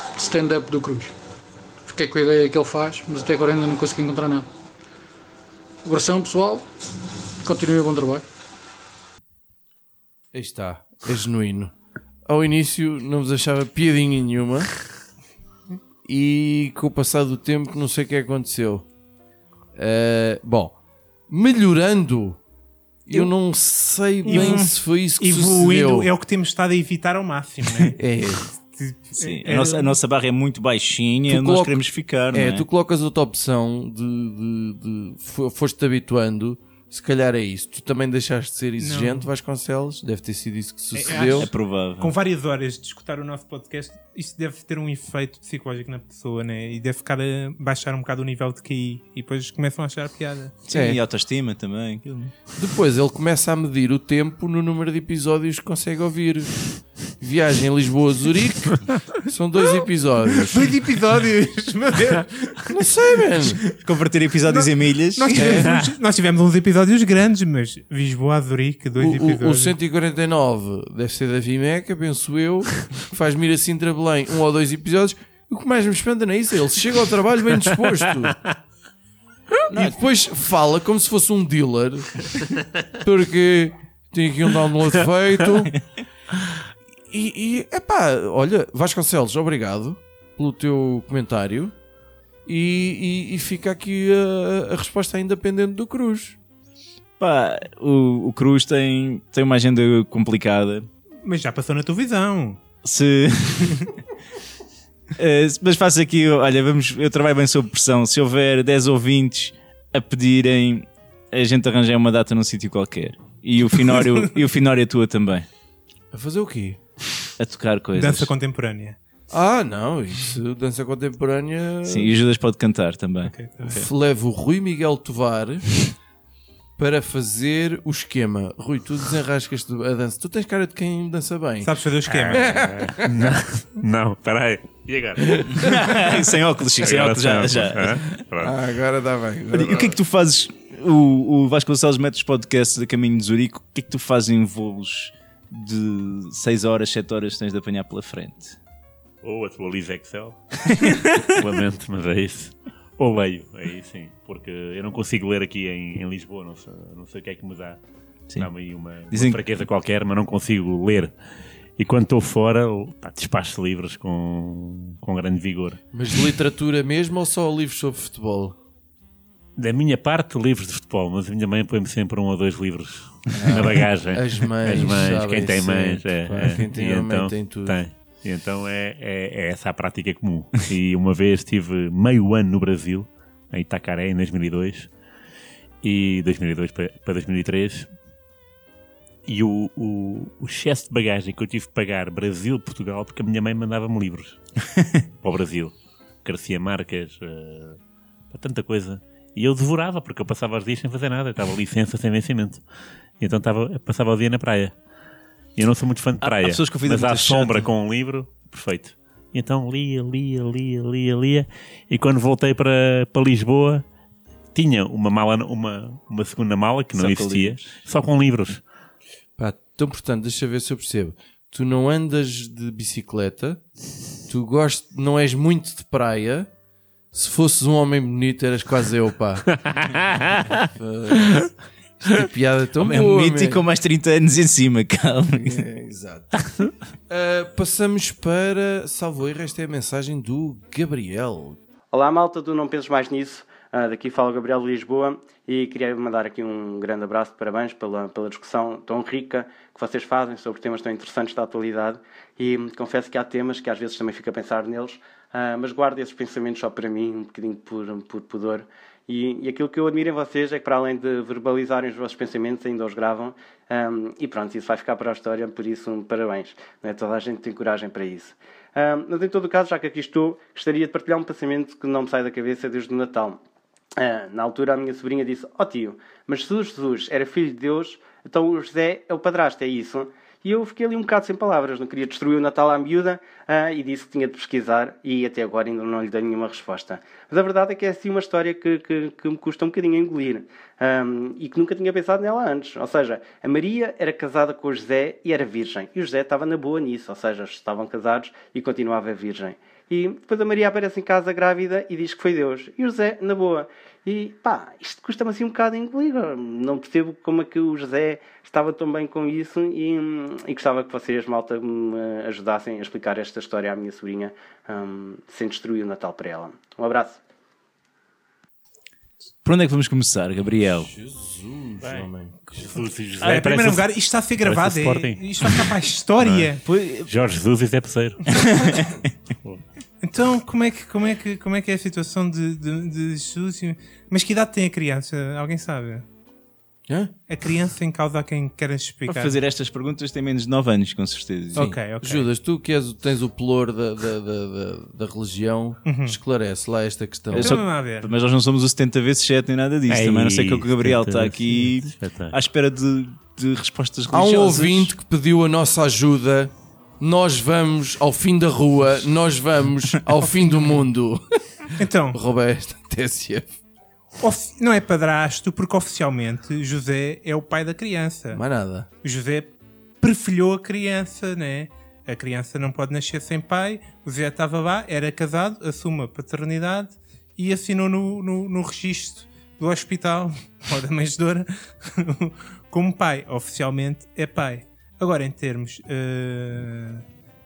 stand-up do Cruz. Fiquei com a ideia que ele faz, mas até agora ainda não consegui encontrar nada. Abração pessoal, continuem o bom trabalho. Aí está, é genuíno. Ao início não vos achava piadinha nenhuma e com o passar do tempo não sei o que aconteceu. Eh, bom, melhorando, eu não sei bem Evo- se foi isso que Evoluindo sucedeu. é o que temos estado a evitar ao máximo, né? É, Sim, É- a, nossa, a nossa barra é muito baixinha, nós coloca- queremos ficar. é, não é? tu colocas outra opção de, de, de fo- foste-te habituando, se calhar é isso. Tu também deixaste de ser exigente, Vasconcelos, deve ter sido isso que sucedeu. É provável. Com várias horas de escutar o nosso podcast, isto deve ter um efeito psicológico na pessoa, né? E deve ficar a baixar um bocado o nível de QI e depois começam a achar piada. Sim, É. e autoestima também. Depois ele começa a medir o tempo no número de episódios que consegue ouvir. Viagem Lisboa-Zurique são dois episódios. Dois episódios! Meu Deus! Não sei, man. Converter episódios em milhas. Nós tivemos, uns, nós tivemos uns episódios grandes, mas Lisboa a Zurique, dois O, o, o episódios. 149 deve ser da Vimeca, penso eu. que Faz Mira Sintra Belém, um ou dois episódios. E o que mais me espanta não é isso. Ele chega ao trabalho bem disposto. E depois fala como se fosse um dealer. Porque tem aqui um download feito. E, e epá, olha, Vasconcelos, obrigado pelo teu comentário. E, e- e fica aqui a, a resposta ainda pendente do Cruz. Pá, o, o Cruz tem, tem uma agenda complicada. Mas já passou na televisão. Se. Eh, mas faço aqui, olha, vamos, eu trabalho bem sob pressão. Se houver 10 ouvintes a pedirem, a gente arranjar uma data num sítio qualquer. E o Finório, e o Finório atua também. A fazer o quê? A tocar coisas. Dança contemporânea. Ah, não, isso, dança contemporânea. Sim, e o Judas pode cantar também. Ok, tá bem. Levo o Rui Miguel Tovar para fazer o esquema. Rui, tu desenrascas a dança. Tu tens cara de quem dança bem. Sabes fazer o esquema? Não, peraí. E agora? sem óculos, Chico, sem óculos já. já. Pronto. Ah, agora dá bem. agora e o que é que tu fazes? O, o Vasconcelos mete os podcasts a caminho de Zurique. O que é que tu fazes em voos de 6 horas, 7 horas tens de apanhar pela frente? Ou atualizo Excel. Lamento, mas é isso. Ou leio, aí sim. Porque eu não consigo ler aqui em, em Lisboa, não sei, não sei o que é que me dá. Dá-me aí uma, uma fraqueza qualquer, mas não consigo ler. E quando estou fora, pá, despacho livros com, com grande vigor. Mas de literatura mesmo ou só livros sobre futebol? Da minha parte, livros de futebol, mas a minha mãe põe-me sempre um ou dois livros na bagagem. As mães. As mães, quem tem mães, sempre, é, pá, é. Quem tem mãe então, tem tudo. Tem. E então é, é, é essa a prática comum. E uma vez estive meio ano no Brasil, em Itacaré, em 2002, e 2002 para para 2003. E o, o, o excesso de bagagem que eu tive de pagar Brasil-Portugal, porque a minha mãe mandava-me livros para o Brasil. Garcia Marques, eh, Pá, tanta coisa. E eu devorava, porque eu passava os dias sem fazer nada. Eu estava licença sem vencimento. E então estava, passava o dia na praia. E eu não sou muito fã de Há- há praia. pessoas com a vida mas à sombra chata. com um livro, perfeito. E então lia, lia, lia, lia, lia. E quando voltei para, para Lisboa, tinha uma mala, uma, uma segunda mala que não Só com existia, livros. só com livros. Pá, então, portanto, deixa ver se eu percebo. Tu não andas de bicicleta, tu gostas, não és muito de praia. Se fosses um homem bonito, eras quase eu, pá. Isto é piada tão É um boa, mítico com man. mais 30 anos em cima, calma. É, exato. Ah, passamos para, salvo erro, esta é a mensagem do Gabriel. Olá malta do Não Penses Mais Nisso, Ah, daqui fala o Gabriel de Lisboa e queria mandar aqui um grande abraço de parabéns pela, pela discussão tão rica que vocês fazem sobre temas tão interessantes da atualidade e confesso que há temas que às vezes também fico a pensar neles, ah, mas guardo esses pensamentos só para mim, um bocadinho por, por pudor. E, e aquilo que eu admiro em vocês é que para além de verbalizarem os vossos pensamentos ainda os gravam hum, e pronto, isso vai ficar para a história, por isso um parabéns. É? Toda a gente tem coragem para isso. Hum, mas em todo o caso, já que aqui estou, gostaria de partilhar um pensamento que não me sai da cabeça desde o Natal. Ah, na altura, a minha sobrinha disse: Ó tio, mas se Jesus era filho de Deus, então o José é o padrasto, é isso? E eu fiquei ali um bocado sem palavras, não queria destruir o Natal à miúda ah, e disse que tinha de pesquisar e até agora ainda não lhe dei nenhuma resposta. Mas a verdade é que é assim uma história que, que, que me custa um bocadinho engolir Ahm, e que nunca tinha pensado nela antes. Ou seja, a Maria era casada com o José e era virgem, e o José estava na boa nisso, ou seja, estavam casados e continuava virgem. E depois a Maria aparece em casa grávida e diz que foi Deus. E o José, na boa. E pá, isto custa-me assim um bocado engolir. Não percebo como é que o José estava tão bem com isso e, e gostava que vocês, malta, me ajudassem a explicar esta história à minha sobrinha hum, sem destruir o Natal para ela. Um abraço. Por onde é que vamos começar, Gabriel? Jesus, Bem, homem. Jesus e José Ah, em primeiro lugar, isto está a ser gravado. é- isto vai ficar para a história. Jorge Jesus e Zé Pesseiro. Então, como é que, como é que, como é, que é a situação de, de, de Jesus? e- Mas que idade tem a criança? Alguém sabe? Hã? A criança em causa a quem queres explicar. Para fazer estas perguntas tem menos de 9 anos, com certeza. Ok, ok. Judas, tu que és, tens o pelour da, da, da, da, da religião, esclarece lá esta questão. Eu Então, só-. Mas nós não somos o 70 vezes 7 nem nada disso. Ei, Também não sei que o Gabriel está 70 aqui à espera de, de respostas Há um religiosas. ouvinte que pediu a nossa ajuda. Nós vamos ao fim da rua, nós vamos ao fim do mundo. Então, Roberto, TSF. não é padrasto, porque oficialmente José é o pai da criança. Mais nada. José prefilhou a criança, né? A criança não pode nascer sem pai. O José estava lá, era casado, assume a paternidade e assinou no, no, no registro do hospital ou da manjedora como pai. Oficialmente é pai. Agora, em termos eh,